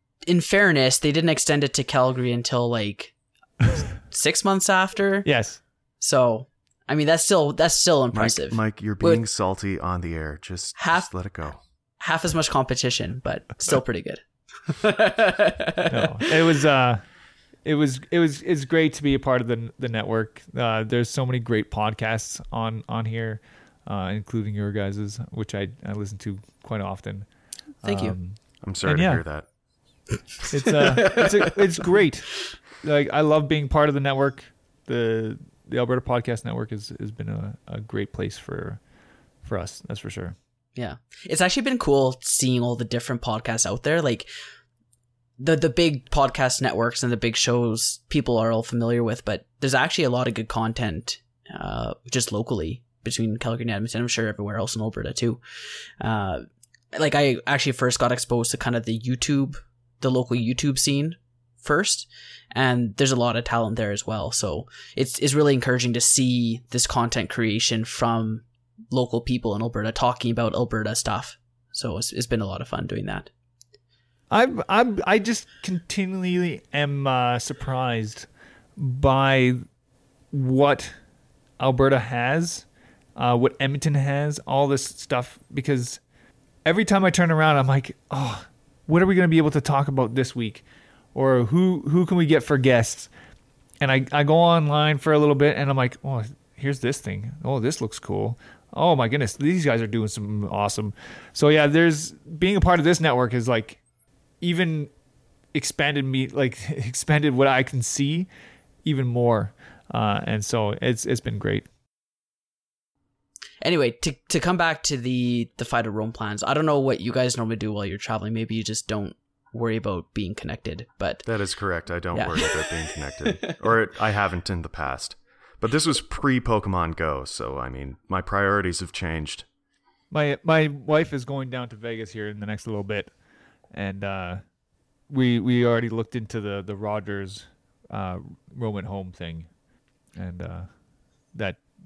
in fairness, they didn't extend it to Calgary until like six months after. Yes. So, I mean, that's still that's still impressive. Mike, Mike you're being With salty on the air. Just, half, just let it go. Half as much competition, but still pretty good. no, it was uh it was it was it's great to be a part of the the network. Uh, there's so many great podcasts on on here, uh, including your guys's, which I I listen to quite often. Thank um, you. I'm sorry to yeah, hear that. It's uh it's a, it's great. Like I love being part of the network. The the Alberta Podcast Network has has been a, a great place for for us. That's for sure. Yeah. It's actually been cool seeing all the different podcasts out there. Like the the big podcast networks and the big shows people are all familiar with, but there's actually a lot of good content uh, just locally between Calgary and Edmonton. I'm sure everywhere else in Alberta too. Uh, like I actually first got exposed to kind of the YouTube, the local YouTube scene first, and there's a lot of talent there as well. So it's it's really encouraging to see this content creation from local people in Alberta talking about Alberta stuff. So it's, it's been a lot of fun doing that. I'm I'm I just continually am uh, surprised by what Alberta has, uh, what Edmonton has, all this stuff because every time I turn around, I'm like, oh, what are we going to be able to talk about this week, or who who can we get for guests? And I I go online for a little bit, and I'm like, oh, here's this thing. Oh, this looks cool. Oh my goodness, these guys are doing some awesome. So yeah, there's being a part of this network is like even expanded me like expanded what I can see even more. Uh, and so it's it's been great. Anyway, to to come back to the the Fido roam plans, I don't know what you guys normally do while you're traveling. Maybe you just don't worry about being connected, but That is correct. I don't Yeah. worry about being connected, or I haven't in the past. But this was pre Pokemon Go, so I mean, my priorities have changed. My my wife is going down to Vegas here in the next little bit, and uh, we we already looked into the the Rogers uh, roam at home thing, and uh, that